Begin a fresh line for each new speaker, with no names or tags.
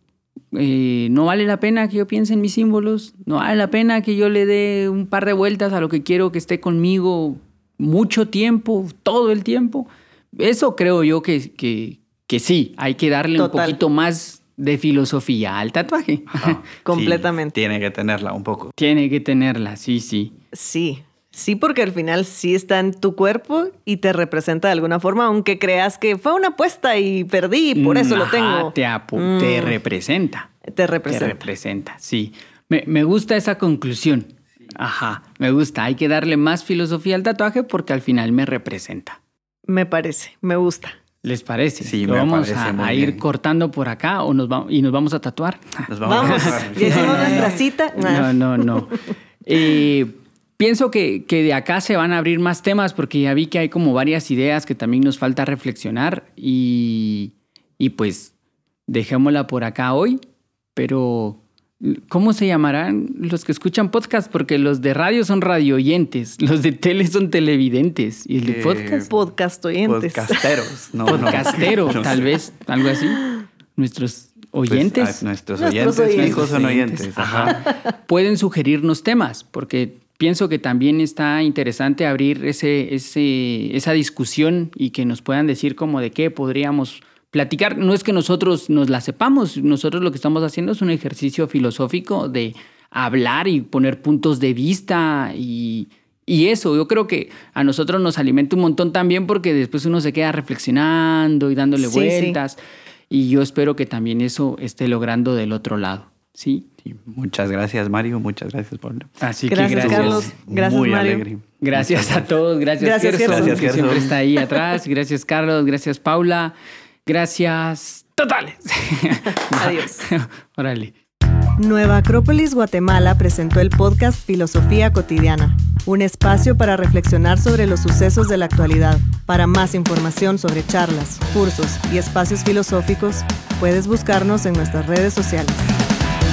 eh, no vale la pena que yo piense en mis símbolos, no vale la pena que yo le dé un par de vueltas a lo que quiero que esté conmigo mucho tiempo, todo el tiempo. Eso creo yo que, que, que sí, hay que darle un poquito más de filosofía al tatuaje.
Completamente.
Sí, tiene que tenerla un poco.
Tiene que tenerla, sí, sí.
Sí, sí, porque al final sí está en tu cuerpo y te representa de alguna forma, aunque creas que fue una apuesta y perdí y por eso lo tengo.
Te, apu- te
Mm,
representa.
te
Te
representa.
representa, sí. Me, me gusta esa conclusión. Ajá, me gusta. Hay que darle más filosofía al tatuaje porque al final me representa.
Me parece, me gusta.
¿Les parece?
Sí,
¿Lo
me
vamos
parece
a,
muy
a ir
bien.
cortando por acá o nos vamos y nos vamos a tatuar?
Nos vamos,
Vamos,
a
ya hicimos nuestra cita.
No, no, no. Eh, pienso que, que de acá se van a abrir más temas porque ya vi que hay como varias ideas que también nos falta reflexionar y, y pues dejémosla por acá hoy, pero ¿cómo se llamarán los que escuchan podcast? Porque los de radio son radioyentes, los de tele son televidentes y el de
Eh,
podcast
Podcast oyentes.
Podcasteros. No,
podcastero,
No
tal
sé.
vez, algo así. Nuestros
Pues,
oyentes.
nuestros,
Nuestros
oyentes,
oyentes.
son oyentes. Ajá.
pueden sugerirnos temas, porque pienso que también está interesante abrir ese, ese, esa discusión y que nos puedan decir como de qué podríamos platicar. No es que nosotros nos la sepamos, nosotros lo que estamos haciendo es un ejercicio filosófico de hablar y poner puntos de vista y, y eso, yo creo que a nosotros nos alimenta un montón también porque después uno se queda reflexionando y dándole
Sí, sí.
vueltas. Y yo espero que también eso esté logrando del otro lado. ¿Sí?
Sí, muchas gracias, Mario. Muchas gracias, Pablo.
Así
Gracias,
que gracias.
Carlos. Gracias,
Muy
Mario.
alegre.
Gracias a todos, gracias,
Gracias,
Gerson,
Gerson.
Gracias,
que
Gerson.
siempre está ahí atrás. Gracias, Carlos. Gracias, Paula. Gracias totales.
Adiós.
Órale.
Nueva Acrópolis Guatemala presentó el podcast Filosofía Cotidiana, un espacio para reflexionar sobre los sucesos de la actualidad. Para más información sobre charlas, cursos y espacios filosóficos, puedes buscarnos en nuestras redes sociales.